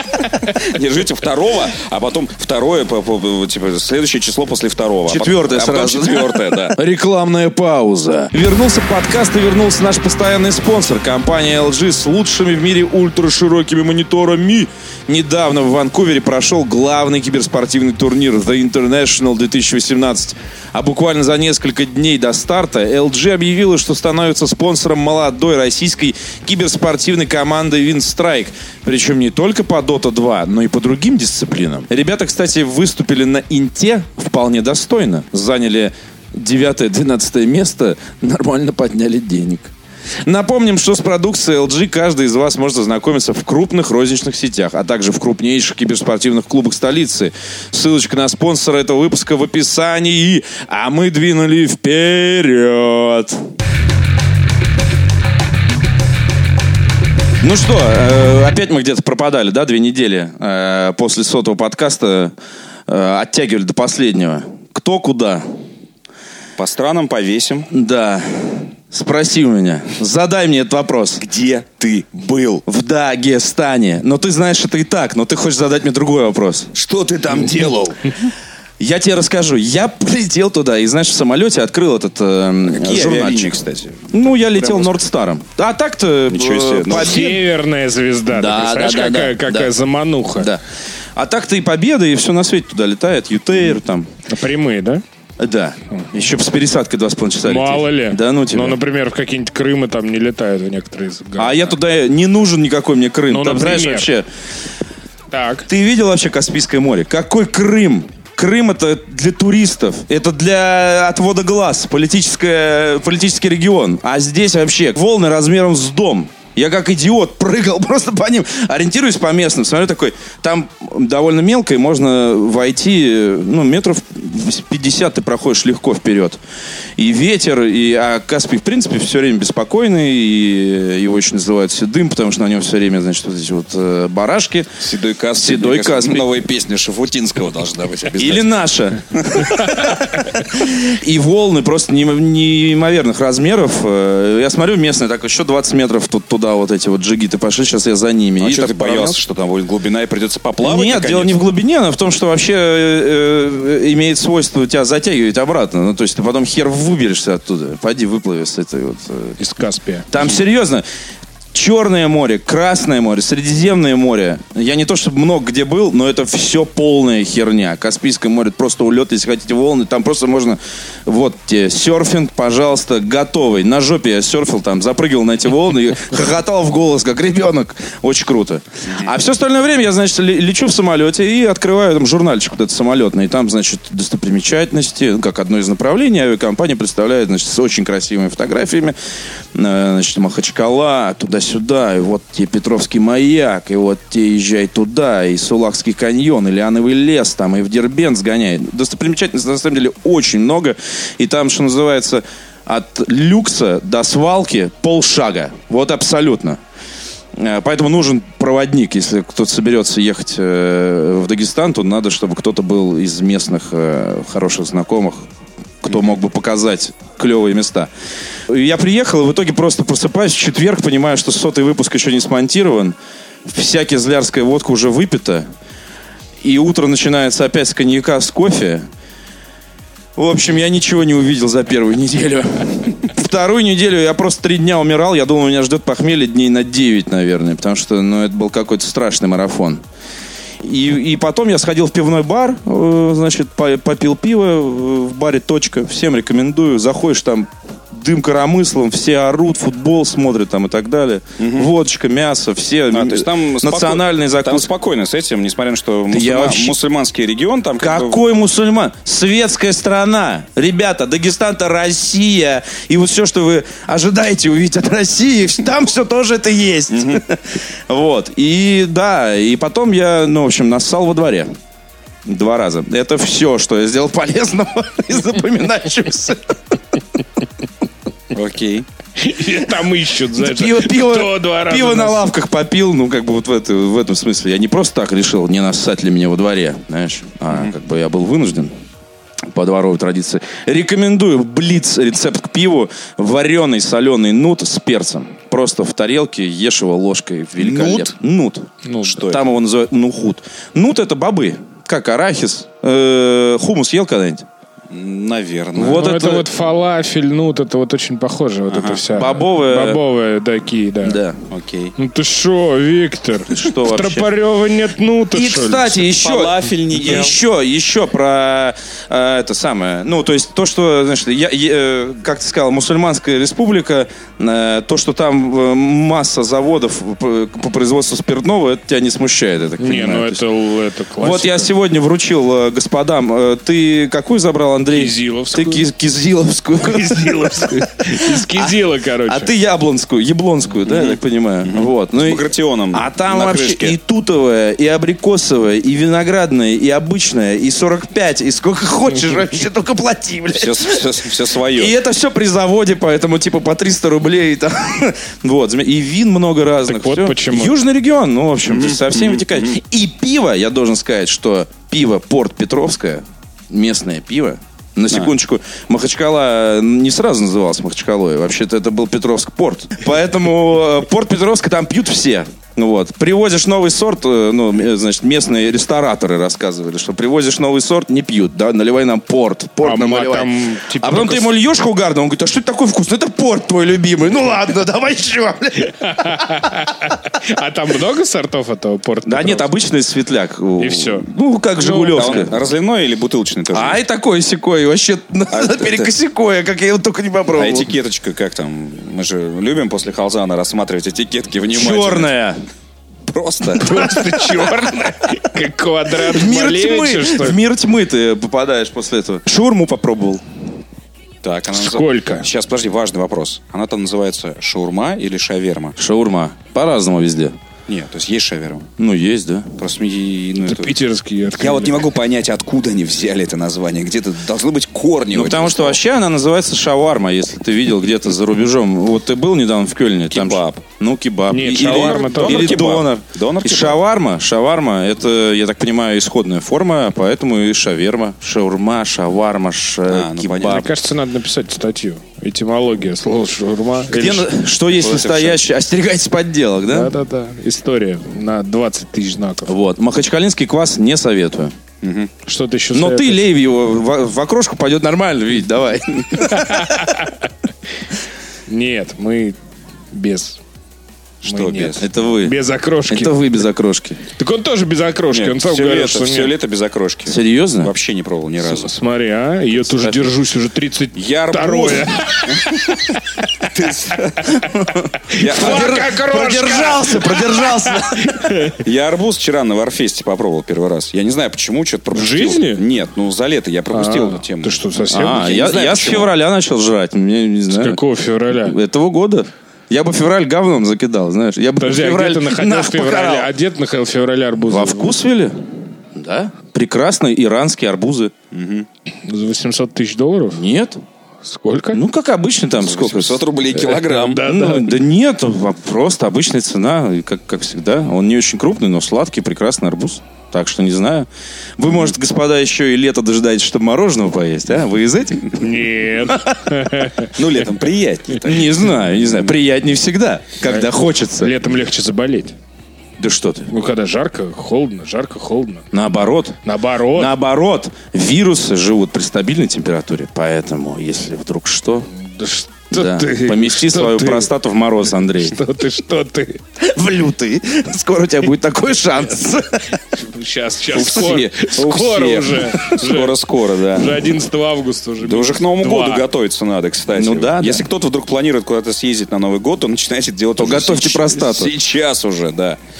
Не ждите второго, а потом второе, по- по- типа, следующее число после второго. а потом- Четвертое а потом сразу. Четвертое, да. Рекламная пауза. Вернулся подкаст и вернулся наш постоянный спонсор. Компания LG с лучшими в мире ультраширокими мониторами. Недавно в Ванкувере прошел главный киберспортивный турнир The International 2018. А буквально за несколько дней до старта LG объявила, что становится спонсором молодой российской киберспортивной команды Winstrike. Причем не только по Dota 2, но и по другим дисциплинам. Ребята, кстати, выступили на Инте вполне достойно. Заняли девятое-двенадцатое место нормально подняли денег. Напомним, что с продукцией LG каждый из вас может ознакомиться в крупных розничных сетях, а также в крупнейших киберспортивных клубах столицы. Ссылочка на спонсора этого выпуска в описании. А мы двинули вперед! Ну что, э, опять мы где-то пропадали, да, две недели э, после сотого подкаста э, оттягивали до последнего. Кто куда? По странам повесим. Да. Спроси у меня. Задай мне этот вопрос. Где ты был? В Дагестане. Но ты знаешь это и так, но ты хочешь задать мне другой вопрос. Что ты там делал? Я тебе расскажу. Я прилетел туда и, знаешь, в самолете открыл этот эм, Какие авиалинии, журнальчик. кстати? Ну, я летел Нордстаром. А так-то... Ничего э, себе. Ну, побед- Северная Да, звезда. Ты представляешь, да, да, какая, да, какая да. замануха? Да. А так-то и Победа, и все на свете туда летает. Ютейр там. Прямые, да? Да. Еще с пересадкой два с половиной часа Мало лететь. ли. Да ну тебя. Ну, например, в какие-нибудь Крымы там не летают в некоторые из гор. А я туда не нужен никакой мне Крым. Ну, Там, знаешь, например. вообще... Так. Ты видел вообще Каспийское море? Какой Крым? Крым это для туристов, это для отвода глаз, политическое, политический регион. А здесь вообще волны размером с дом. Я как идиот прыгал просто по ним, ориентируюсь по местным, смотрю такой, там довольно мелко, и можно войти, э, ну, метров 50 ты проходишь легко вперед. И ветер, и а Каспий, в принципе, все время беспокойный, и его еще называют седым, потому что на нем все время, значит, вот эти вот э, барашки. Седой Каспий. Седой Мне кажется, Каспий. Новая песня Шафутинского должна быть обязательно. Или наша. И волны просто неимо- неимоверных размеров. Э, Я смотрю, местные, так еще 20 метров тут туда вот эти вот джигиты пошли, сейчас я за ними. А И что так ты поравнялся. боялся, что там будет глубина и придется поплавать? Нет, наконец? дело не в глубине, но в том, что вообще э, э, имеет свойство тебя затягивать обратно. Ну, то есть ты потом хер выберешься оттуда. Пойди выплыви с этой вот... э. Из Каспия. Там серьезно. Черное море, Красное море, Средиземное море. Я не то чтобы много где был, но это все полная херня. Каспийское море это просто улет, если хотите волны. Там просто можно... Вот тебе серфинг, пожалуйста, готовый. На жопе я серфил там, запрыгивал на эти волны и хохотал в голос, как ребенок. Очень круто. А все остальное время я, значит, ле- лечу в самолете и открываю там журнальчик вот этот самолетный. И там, значит, достопримечательности, ну, как одно из направлений авиакомпания представляет, значит, с очень красивыми фотографиями. Э, Значит, Махачкала, туда-сюда, и вот тебе Петровский маяк, и вот тебе езжай туда, и Сулакский каньон, и Лиановый лес там, и в Дербент сгоняй. Достопримечательностей на самом деле очень много. И там, что называется, от люкса до свалки полшага. Вот абсолютно. Э, Поэтому нужен проводник. Если кто-то соберется ехать э, в Дагестан, то надо, чтобы кто-то был из местных э, хороших знакомых, кто мог бы показать клевые места. Я приехал, и в итоге просто просыпаюсь в четверг, понимаю, что сотый выпуск еще не смонтирован. Вся кизлярская водка уже выпита. И утро начинается опять с коньяка, с кофе. В общем, я ничего не увидел за первую неделю. Вторую неделю я просто три дня умирал. Я думал, меня ждет похмелье дней на 9, наверное. Потому что, ну, это был какой-то страшный марафон. И, и потом я сходил в пивной бар, э, значит, по- попил пиво э, в баре «Точка». Всем рекомендую. Заходишь там дым коромыслом, все орут, футбол смотрят там и так далее. Водочка, мясо, все А, то есть там споко- национальные Там закуски. спокойно с этим, несмотря на что я мусульма- вообще- мусульманский регион, там как бы- Какой мусульман? Светская страна. Ребята, Дагестан-то Россия. И вот все, что вы ожидаете увидеть от России, там все тоже это есть. Вот. И да, и потом я, ну, в общем, нассал во дворе. Два раза. Это все, что я сделал полезного и запоминающегося. Окей. И Там ищут, знаешь. Пиво, пиво, кто два раза пиво на нас- лавках попил, ну, как бы вот в, это- в этом смысле. Я не просто так решил, не нассать ли мне во дворе, знаешь, а как бы я был вынужден по дворовой традиции. Рекомендую блиц рецепт к пиву. Вареный соленый нут с перцем. Просто в тарелке ешь его ложкой. Великолепно. Нут? Ну, что Там его называют нухут. Нут это бобы. Как арахис. Э, хумус ел когда-нибудь? Наверное. Вот Ну, это... это- вот фалафель, нут, это вот очень похоже, вот это вся. Бобовая- Бобовые такие, да. Да. Окей. Ну ты шо, Виктор? Что в вообще? Тропарева нет нута, И, что ли? кстати, еще... Фалафель не ел. Еще, еще про э, это самое. Ну, то есть то, что, значит, я, я, э, как ты сказал, мусульманская республика, э, то, что там э, масса заводов по, по производству спиртного, это тебя не смущает, я так Не, понимаю. ну То есть- это, это классика. Вот я сегодня вручил э, господам. э, Ты какую забрал, Андрей? Кизиловскую. Ты киз- Кизиловскую. Кизиловскую. Из Кизила, короче. А ты Яблонскую, Яблонскую, да, я так понимаю? Вот. Ну и- Багратионом а там на вообще крышке. и тутовая, и абрикосовая, и виноградная, и обычная, и 45, и сколько хочешь, вообще только плати, блядь. Все, все, все свое. И это все при заводе, поэтому типа по 300 рублей. Там. Вот, заме- и вин много разных. Так вот всё. почему. Южный регион, ну, в общем, то есть со всеми вытекает. И пиво, я должен сказать, что пиво Порт Петровское, местное пиво, А. на секундочку, Махачкала не сразу называлась Махачкалой. Вообще-то это был Петровск порт. Поэтому э, порт Петровска э, там пьют все. Ну Вот. Привозишь новый сорт, э, ну, м- значит, местные рестораторы рассказывали, что привозишь новый сорт, не пьют, да, наливай нам порт, порт А нам ма- наливай. там, типа, а потом только ты ему льешь хугарно, он говорит, а что это такой вкусный? Это порт твой любимый. Ну ладно, давай еще. А там много сортов этого порта? Да нет, обычный светляк. И всё. Ну, как Жигулевская. А он разливной или бутылочный тоже? А Ай, такое секое, вообще это- перекосякое, как я его только не А попробовал. этикеточка как там? Мы же любим после халзана рассматривать этикетки внимательно. Черная. Просто. Просто черное. Как квадрат В мир Малевича, тьмы. что В ли? мир тьмы ты попадаешь после этого. Шурму попробовал. Так, она Сколько? Сейчас, подожди, важный вопрос. Она там называется шаурма или шаверма? Шаурма. По-разному везде. Нет, то есть есть шаверма. Ну, есть, да. Просто мне, ну, это- Питерские Я вот не открыли. могу понять, откуда они взяли это название. Где-то должны быть корни. Ну, потому что вообще она называется шаварма, если ты видел где-то за рубежом. Вот ты был недавно в Кёльне. Там Кебаб. ш- ну, кебаб. Нет, И- шаурма или, тоже. или Донор-кебаб. донор. Донор-кебаб. И шаварма. Шаварма, это, я так понимаю, исходная форма, поэтому и шаверма. Шаурма, шаварма, ша- А, ну, кебаб. понятно. Мне кажется, надо написать статью. Этимология слова шаурма. Где Или на- что есть Против настоящее? Остерегайтесь подделок, да? Да-да-да. История на 20 тысяч знаков. Вот. Махачкалинский квас не советую. Что ты еще Но ты, советуешь? Леви, его в, в окрошку пойдет нормально, видеть, давай. Нет, мы без. Что Мы нет. без? Это вы. Без окрошки. Это вы без окрошки. Так он тоже без окрошки. он сам все, говорил, лето, что все нет. лето без окрошки. Серьезно? Вообще не пробовал ни разу. Смотри, а? Я тоже держусь уже 30 Я Второе. Я, Фак, окрошка! Продержался, продержался. я арбуз вчера на Варфесте попробовал первый раз. Я не знаю, почему, что-то пропустил. жизни? Нет, ну за лето я пропустил эту тему. Ты что, совсем? А, не я, знаю, я с почему. февраля начал жрать. Мне не С знаю. какого февраля? Этого года. Я бы февраль говном закидал, знаешь. Я бы Подожди, а февраль где ты находил нах в феврале? покарал. А где ты находил в феврале арбузы? Во Вкусвилле? Да. Прекрасные иранские арбузы. За 800 тысяч долларов? Нет. Сколько? Ну, как обычно там, сколько? 500 рублей килограмм. Да, Ну, да. да нет, а просто обычная цена, и как, как всегда. Он не очень крупный, но сладкий, прекрасный арбуз. Так что не знаю. Вы, может, господа, еще и лето дожидаетесь, чтобы мороженого поесть, а? Вы из этих? Нет. Ну, летом приятнее. Не знаю, не знаю. Приятнее всегда, когда хочется. Летом легче заболеть. Да что ты? Ну, когда жарко, холодно, жарко, холодно. Наоборот. Наоборот. Наоборот, вирусы живут при стабильной температуре, поэтому, если вдруг что, Да что да, ты? помести что свою ты? простату в мороз, Андрей. Что ты, что ты? В лютый. Скоро у тебя будет такой шанс. Сейчас, сейчас, скоро. Все, у Скоро всех. уже. Уже- Скоро-скоро, да. Уже 11 августа уже. Да уже к Новому Два. году готовиться надо, кстати. Ну да, Если кто-то вдруг планирует куда-то съездить на Новый год, то начинайте делать то готовьте простату. Сейчас уже, да.